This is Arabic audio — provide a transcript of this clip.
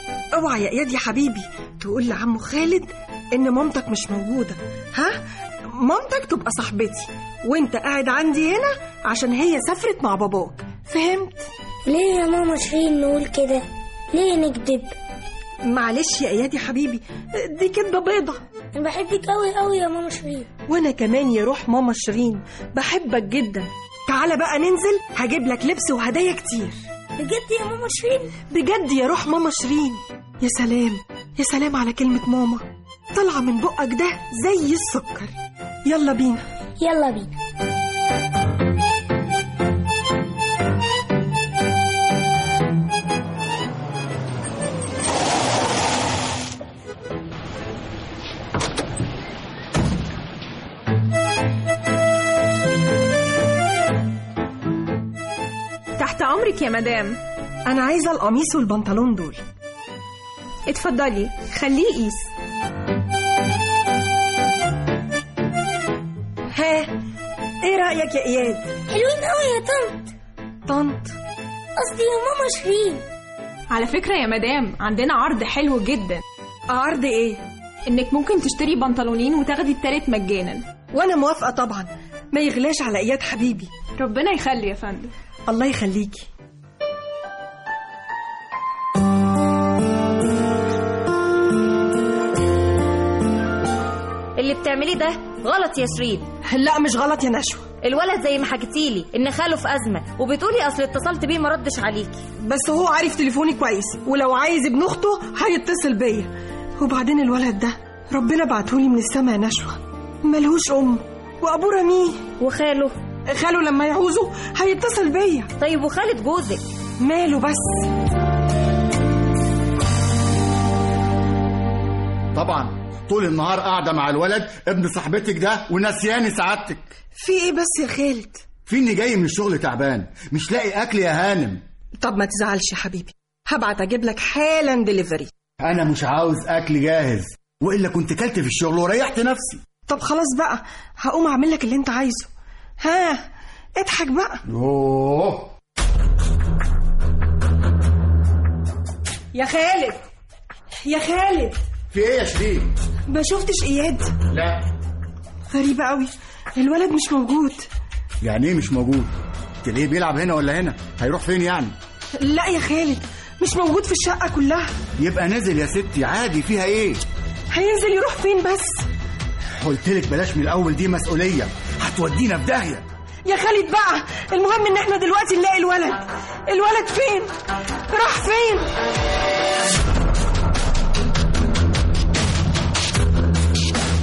اوعى يا اياد يا حبيبي تقول لعمه خالد ان مامتك مش موجوده ها مامتك تبقى صاحبتي وانت قاعد عندي هنا عشان هي سافرت مع باباك فهمت ليه يا ماما شيرين نقول كده ليه نكذب معلش يا اياد يا حبيبي دي كدبه بيضه انا بحبك قوي قوي يا ماما شيرين وانا كمان يا روح ماما شيرين بحبك جدا تعالى بقى ننزل هجيب لك لبس وهدايا كتير بجد يا ماما شيرين بجد يا روح ماما شيرين يا سلام يا سلام على كلمة ماما طالعة من بقك ده زي السكر يلا بينا يلا بينا تحت امرك يا مدام أنا عايزة القميص والبنطلون دول اتفضلي خليه يقيس ها ايه رأيك يا اياد حلوين قوي يا طنط طنط قصدي يا ماما شيرين على فكرة يا مدام عندنا عرض حلو جدا عرض ايه انك ممكن تشتري بنطلونين وتاخدي التالت مجانا وانا موافقة طبعا ما يغلاش على اياد حبيبي ربنا يخلي يا فندم الله يخليكي اللي بتعمليه ده غلط يا شيرين لا مش غلط يا نشوى الولد زي ما حكيتيلي ان خاله في ازمه وبتقولي اصل اتصلت بيه ما ردش عليكي بس هو عارف تليفوني كويس ولو عايز ابن اخته هيتصل بيا وبعدين الولد ده ربنا بعتهولي من السما يا نشوى ملهوش ام وابوه رميه وخاله خاله لما يعوزه هيتصل بيا طيب وخالد جوزك ماله بس طبعا طول النهار قاعده مع الولد ابن صاحبتك ده ونسياني سعادتك في ايه بس يا خالد في اني جاي من الشغل تعبان مش لاقي اكل يا هانم طب ما تزعلش يا حبيبي هبعت اجيب لك حالا دليفري انا مش عاوز اكل جاهز والا كنت كلت في الشغل وريحت نفسي طب خلاص بقى هقوم اعمل لك اللي انت عايزه ها اضحك بقى اوه يا خالد يا خالد في ايه يا شيرين ما شفتش اياد لا غريبه قوي الولد مش موجود يعني ايه مش موجود تلاقيه بيلعب هنا ولا هنا هيروح فين يعني لا يا خالد مش موجود في الشقه كلها يبقى نازل يا ستي عادي فيها ايه هينزل يروح فين بس قلت لك بلاش من الاول دي مسؤوليه هتودينا في داهيه يا خالد بقى المهم ان احنا دلوقتي نلاقي الولد الولد فين راح فين